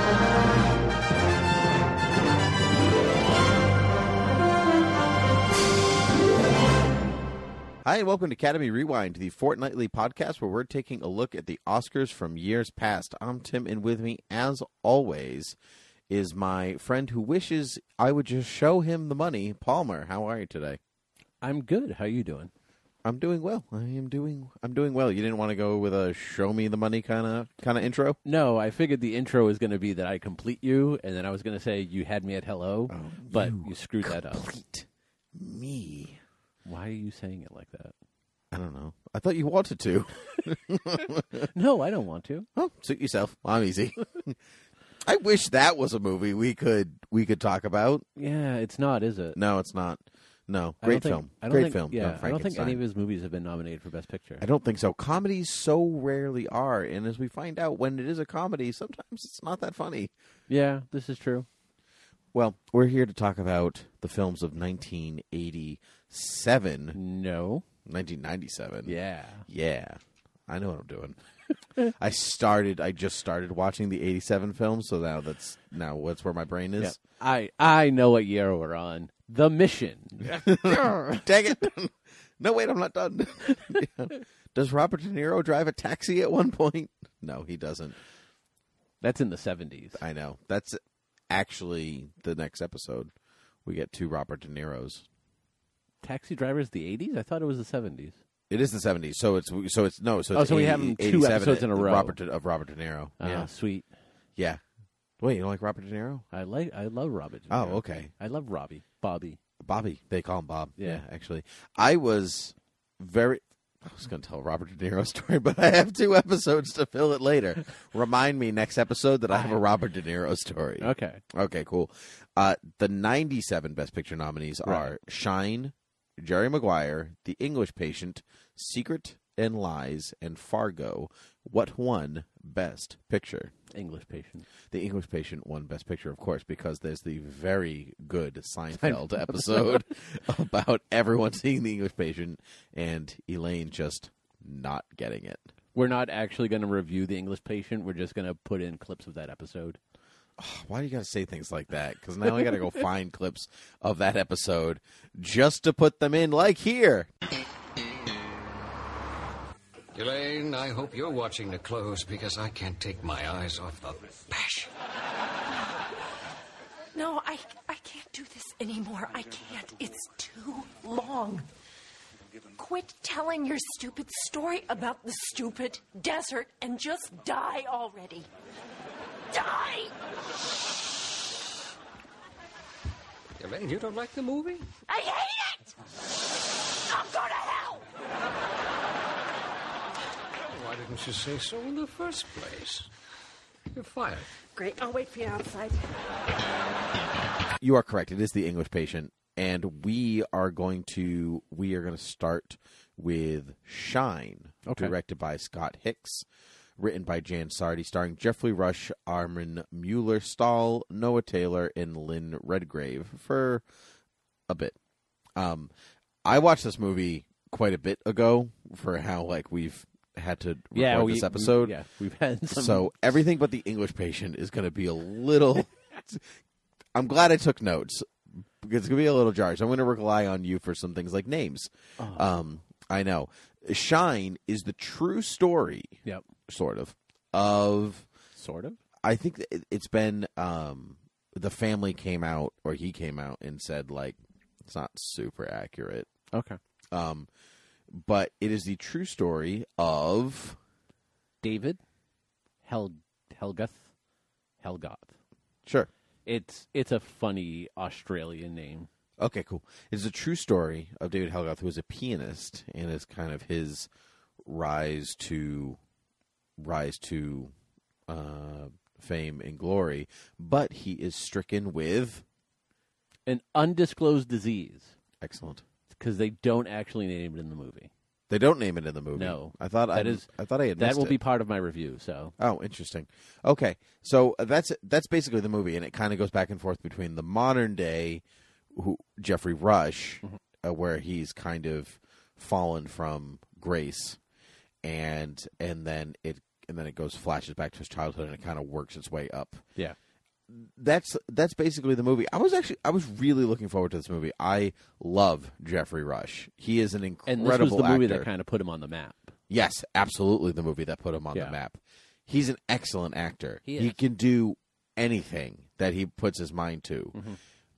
Hi, and welcome to Academy Rewind, the fortnightly podcast where we're taking a look at the Oscars from years past. I'm Tim, and with me, as always, is my friend who wishes I would just show him the money, Palmer. How are you today? I'm good. How you doing? I'm doing well. I am doing. I'm doing well. You didn't want to go with a "show me the money" kind of kind of intro. No, I figured the intro was going to be that I complete you, and then I was going to say you had me at hello, but you, screwed that up. Oh, Complete me. Why are you saying it like that? I don't know. I thought you wanted to. No, I don't want to. Oh, suit yourself. I'm easy. I wish that was a movie we could we could talk about. Yeah, it's not, is it? No, it's not. No, I don't great think- film. I don't great think- film. Yeah, no, I don't think any Frankenstein. of his movies have been nominated for best picture. I don't think so. Comedies so rarely are, and as we find out, when it is a comedy, sometimes it's not that funny. Yeah, this is true. Well, we're here to talk about the films of 1987, No. 1997. Yeah. Mm. yeah. I know what I'm doing. I started. I just started watching the 87 film, so now that's now what's where my brain Yep. is. I I know what year we're on. The Mission. Dang it! no, wait, I'm not done. Does Robert De Niro drive a taxi at one point? No, he doesn't. That's in the 70s. I know. That's actually the next episode. We get two Robert De Niro's. Taxi Driver's the 80s? I thought it was the 70s. It is the seventies, so it's so it's no, so it's Oh, so we have 80 two 87 episodes in a row. Robert De- of Robert De Niro. Ah, yeah, sweet. yeah. Wait, you don't like Robert De Niro? I like I love Robert. De Oh, Niro. okay. I love Robbie. Bobby. Bobby. They call him Bob. Yeah. actually, I was very. I was going to tell a Robert De Niro story, but I have two episodes to fill it later. Remind me next episode that I have a Robert De Niro story. Okay. Okay, cool. Uh, the 97 Best Picture nominees Right. are Shine, Jerry Maguire, The English Patient, Secret and Lies, and Fargo. What won Best Picture? English patient. The English Patient won Best Picture, of course, because there's the very good Seinfeld episode about everyone seeing The English Patient and Elaine just not getting it. We're not actually going to review the English patient. We're just going to put in clips of that episode. Why do you got to say things like that? Because now I got to go find clips of that episode just to put them in, like here. Elaine, I hope you're watching the close because I can't take my eyes off the passion. No, I, I can't do this anymore. I can't. It's too long. Quit telling your stupid story about the stupid desert and just die already. Die! Elaine, you don't like the movie? I hate it! I'm going to hell! Why didn't you say so in the first place? You're fired. Great, I'll wait for you outside. You are correct. It is the English Patient, and we are going to we are going to start with Shine, Okay. directed by Scott Hicks, written by Jan Sardi, starring Jeffrey Rush, Armin Mueller, Stahl, Noah Taylor, and Lynn Redgrave for a bit. Um, I watched this movie quite a bit ago for how like we've had to record we- this episode. we- yeah, we've had some. So everything but the English patient is going to be a little. I'm glad I took notes because it's going to be a little jarred. So I'm going to rely on you for some things like names. Uh-huh. Um, I know. Shine is the true story, yep, sort of, of sort of. I think it- it's been um, the family came out or he came out and said like it's not super accurate, Okay, um, but it is the true story of David, Hel Helgoth, Helgoth. sure It's it's a funny Australian name. Okay, cool. It's a true story of David Helgoth, who is a pianist, and is kind of his rise to rise to uh, fame and glory. But he is stricken with An undisclosed disease excellent. because they don't actually name it in the movie. They don't name it in the movie. No. I thought That I is- I thought I had That missed will it. be part of my review. So Oh, interesting. Okay, so that's that's basically the movie, and it kind of goes back and forth between Mm-hmm. the modern day, who Jeffrey Rush, uh, where he's kind of fallen from grace, and and then it and then it goes flashes back to his childhood, and it kind of works its way up. Yeah. That's that's basically the movie. I was actually I was really looking forward to this movie. I love Jeffrey Rush. He is an And incredible this was the movie actor. that kind of put him on the map. Yes, absolutely the movie that put him on Yeah. the map. He's an excellent actor. He is. can do anything that he puts his mind to. Mm-hmm.